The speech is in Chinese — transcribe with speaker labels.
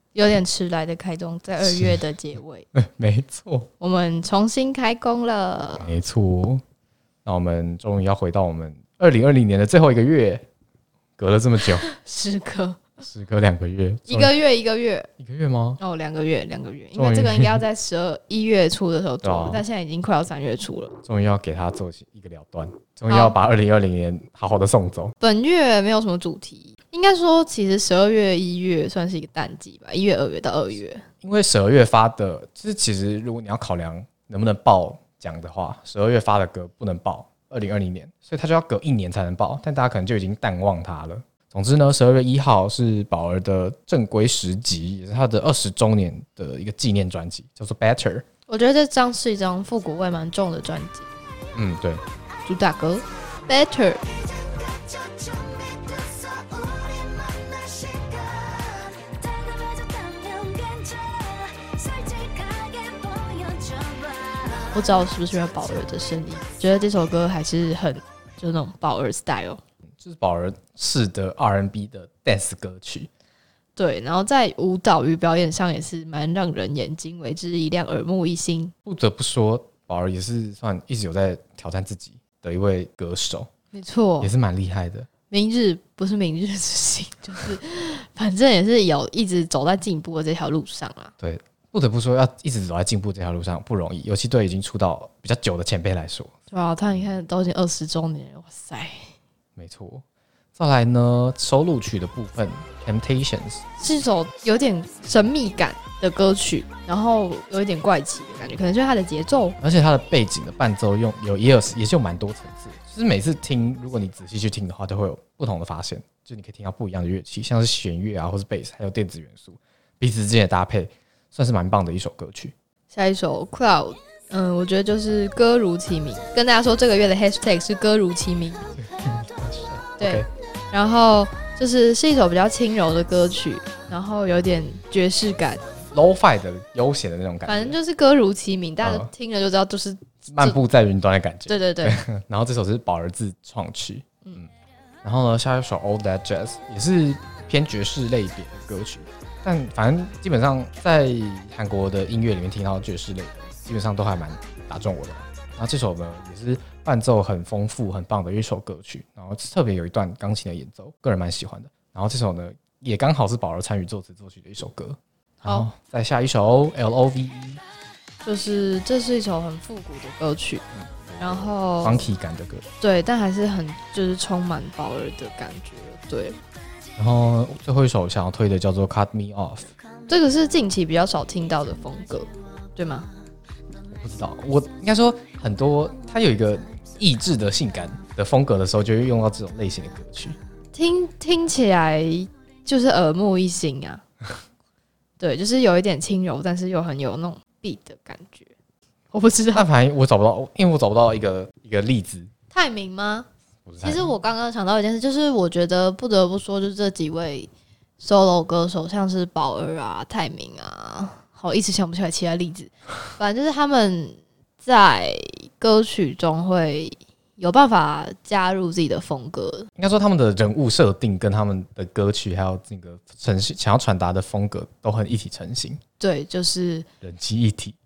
Speaker 1: 有点迟来的开工，在二月的结尾，
Speaker 2: 没错，
Speaker 1: 我们重新开工了。
Speaker 2: 没错。那我们终于要回到我们二零二零年的最后一个月，隔了这么 久，
Speaker 1: 时隔
Speaker 2: 时隔两个月，
Speaker 1: 一个月一个月
Speaker 2: 一个月吗？
Speaker 1: 哦，两个月两个月，因
Speaker 2: 终于
Speaker 1: 为这个应该要在十二一月初的 时候
Speaker 2: 对啊
Speaker 1: 做，但现在已经快要三月初了。
Speaker 2: 终于要给他做一个了断，终于要把二零二零年好好的送走。
Speaker 1: 本月没有什么主题，应该说其实十二月一月算是一个淡季吧，一月二月到二月，
Speaker 2: 因为十二月发的，就是其实如果你要考量能不能报奖的话，十二月发的歌不能报二零二零年，所以他就要隔一年才能报，但大家可能就已经淡忘它了。总之呢，十二月一号是宝儿的正规十集，也是他的二十周年的一个纪念专辑，叫做《Better》。
Speaker 1: 我觉得这张是一张复古味蛮重的专辑，
Speaker 2: 嗯，对，
Speaker 1: 主打歌 Better。
Speaker 3: 저정비돼서 우리 만날 시간 달라졌다면 괜찮아 솔직하게 보여줘봐
Speaker 1: 不知道是不是因为宝儿的声音，觉得这首歌还是很就是那种宝儿 style。
Speaker 2: 就是宝儿式的 R&B 的 dance 歌曲。
Speaker 1: 对，然后在舞蹈与表演上也是蛮让人眼睛为之一亮、耳目一新。
Speaker 2: 不得不说，宝儿也是算一直有在挑战自己的一位歌手，
Speaker 1: 没错
Speaker 2: 也，是蛮厉害的。
Speaker 1: 明日不是明日之星， 就是反正也是有一直走在进步的这条路上啊。
Speaker 2: 对，不得不说，要一直走在进步这条路上不容易，尤其对已经出道比较久的前辈来说，
Speaker 1: 对啊，他你看都已经二十周年了，哇塞，
Speaker 2: 没错。再来呢，收录曲的部分，Temptations，
Speaker 1: 是一首有点神秘感的歌曲，然后有一点怪奇的感觉，可能就是它的节奏
Speaker 2: 而且它的背景的伴奏用有也有也是有蛮多层次的，就是每次听，如果你仔细去听的话，都会有不同的发现，就你可以听到不一样的乐器，像是弦乐啊，或是贝斯，还有电子元素，彼此之间的搭配，算是蛮棒的一首歌曲。
Speaker 1: 下一首《Cloud》，嗯，我觉得就是歌如其名。跟大家说，这个月的 Hashtag 是歌如其 名。对
Speaker 2: OK，
Speaker 1: 然后就是是一首比较轻柔的歌曲，然后有点爵士感，
Speaker 2: ，low-fi 的悠闲的那种感觉，
Speaker 1: 反正就是歌如其名，大家
Speaker 2: 嗯
Speaker 1: 听了就知道，就是
Speaker 2: 漫步在云端的感觉。
Speaker 1: 对对对，
Speaker 2: 然后这首是宝儿自创曲，嗯，然后呢，下一首《All That Jazz》也是偏爵士类别的歌曲，但反正基本上在韩国的音乐里面听到爵士类，基本上都还蛮打中我的。然后这首呢也是伴奏很丰富、很棒的一首歌曲，然后特别有一段钢琴的演奏，个人蛮喜欢的。然后这首呢也刚好是宝儿参与作词作曲的一首歌。
Speaker 1: 好
Speaker 2: 好，再下一首 L O V E
Speaker 1: 就是这是一首很复古的歌曲，然后
Speaker 2: funky 感的歌，
Speaker 1: 对，但还是很就是充满宝儿的感觉。对，
Speaker 2: 然后最后一首想要推的叫做 Cut Me Off。
Speaker 1: 这个是近期比较少听到的风格，对吗？
Speaker 2: 不知道，我应该说很多，它有一个意志的性感的风格的时候，就会用到这种类型的歌曲。
Speaker 1: 听听起来就是耳目一新啊。对，就是有一点轻柔，但是又很有那种 beat 的感觉。我不知道
Speaker 2: 但反正我找不到，因为我找不到一个一个例子。
Speaker 1: 泰明吗？
Speaker 2: 不是太
Speaker 1: 其实我刚刚想到一件事，就是我觉得不得不说，就是这几位 solo 歌手，像是宝儿啊、泰明啊，好，一时想不起来其他例子。反正就是他们在歌曲中会有办法加入自己的风格，
Speaker 2: 应该说他们的人物设定跟他们的歌曲还有这个呈现想要传达的风格都很一体成型，
Speaker 1: 对，就是
Speaker 2: 人机一 体。